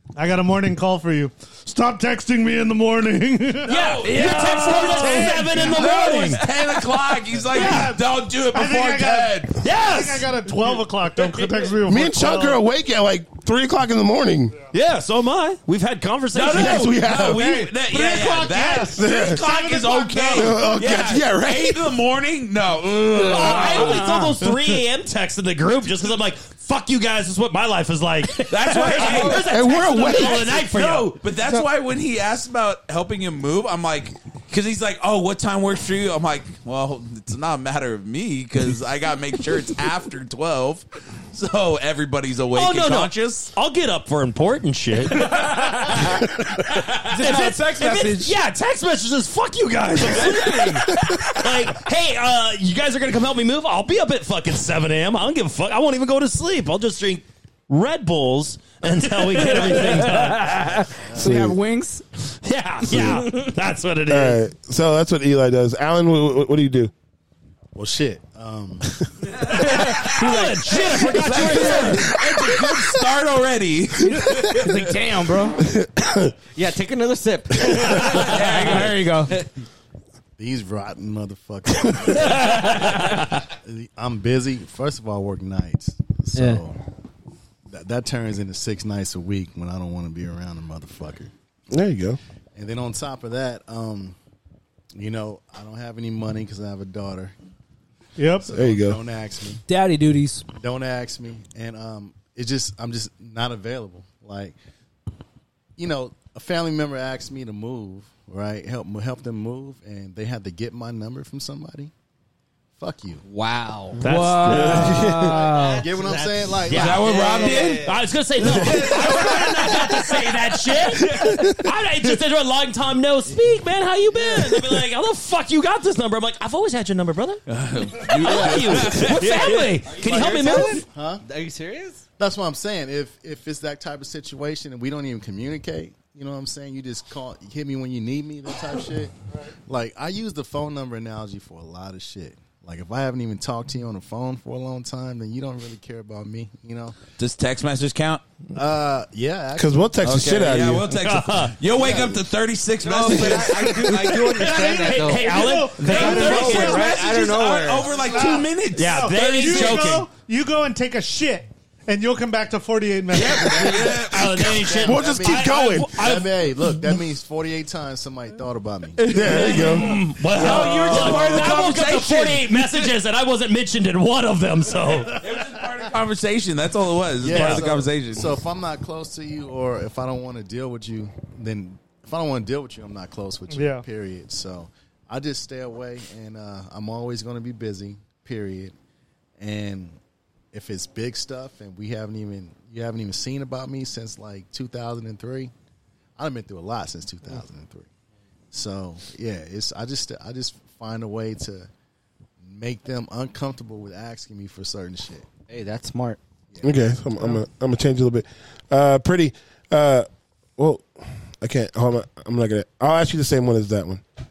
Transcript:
I got a morning call for you. Stop texting me in the morning. Yeah, yeah. You're texting us at seven in the morning. It's ten o'clock. He's like, don't do it I think before I got- ten. I think I Yes, got a 12 o'clock. Don't text me. Me and Chuck are awake at like three o'clock in the morning. yeah. So am I. We've had conversations. Yes, we have. we, that, yeah, yeah, that, Uh, Three o'clock is o'clock, okay. no. Oh, God, yeah, right. Eight in the morning? No. Oh, Ugh. I only saw those 3 a.m. texts in the group just because I'm like, fuck you guys, this is what my life is like. That's why. Here's a- here's a And we're text in the awake. middle of the night for no, you. but that's why when he asked about helping him move, I'm like, because he's like, oh, what time works for you? I'm like, well, it's not a matter of me because I got to make sure it's after 12 so everybody's awake Oh, and no, no. conscious. I'll get up for important shit. if it's, text message. Yeah, text messages. Fuck you guys. I'm sleeping. like, hey, uh, you guys are going to come help me move? I'll be up at fucking 7 a.m. I don't give a fuck. I won't even go to sleep. I'll just drink Red Bulls until we get everything done. so you have wings. Yeah, yeah. That's what it is. All right. So that's what Eli does. Alan, what, what, what do you do? Well, shit. Um, Alan, shit, I forgot you were here. It's a good start already. It's like damn, bro. Yeah, take another sip. there you go. these rotten motherfuckers. I'm busy. First of all, I work nights, so that, that turns into six nights a week when I don't want to be around a motherfucker. There you go. And then on top of that, um, you know, I don't have any money because I have a daughter. Yep. There you go. Don't ask me. Daddy duties. Don't ask me. And um, it's just I'm just not available. Like, you know, a family member asked me to move, right? Help help them move, and they had to get my number from somebody. Fuck you. Wow. That's, Get what I'm saying? Like, Yeah. like, that what Rob did? I was gonna say no. I was not about to say that shit. I I just after a long time no speak, man. How you been? They'd be like, how the fuck you got this number? I'm like, I've always had your number, brother. I love you. What family? Can you help me move? Are you serious? that's what I'm saying. If if it's that type of situation and we don't even communicate, you know what I'm saying? You just call, you hit me when you need me, that type of shit. Like I use the phone number analogy for a lot of shit. Like if I haven't even talked to you on the phone for a long time, then you don't really care about me, you know? Does text message count? Uh, yeah. actually, Because we'll text the shit out yeah, of you. we'll text him. You'll wake up to 36 No, Oh, but messages. I, I, do, I do understand that, though. Hey, hey Alan. They, out of they're nowhere, serious. right? Out of nowhere. are over like two minutes. Yeah, they you ain't joking. Go, you go and take a shit, and you'll come back to 48 minutes. Alan, they ain't shit. We'll just keep I- going. I- I- that- hey, look, that means 48 times somebody thought about me. yeah, there you go. Mm, well, you were just part of the I woke up to conversation. 48 messages and I wasn't mentioned in one of them, so. It was just part of the conversation. That's all it was. It was part of the so- conversation. So if I'm not close to you, or if I don't want to deal with you, then if I don't want to deal with you, I'm not close with you. Yeah. Period. So I just stay away, and uh, I'm always going to be busy. Period. And if it's big stuff, and we haven't even you haven't even seen about me since like 2003, I've been through a lot since 2003. So yeah, it's I just I just find a way to make them uncomfortable with asking me for certain shit. Hey, that's smart. Okay, so I'm, I'm gonna I'm gonna change a little bit. Uh, pretty. Uh, well, I can't. Hold on, I'm not gonna. I'll ask you the same one as that one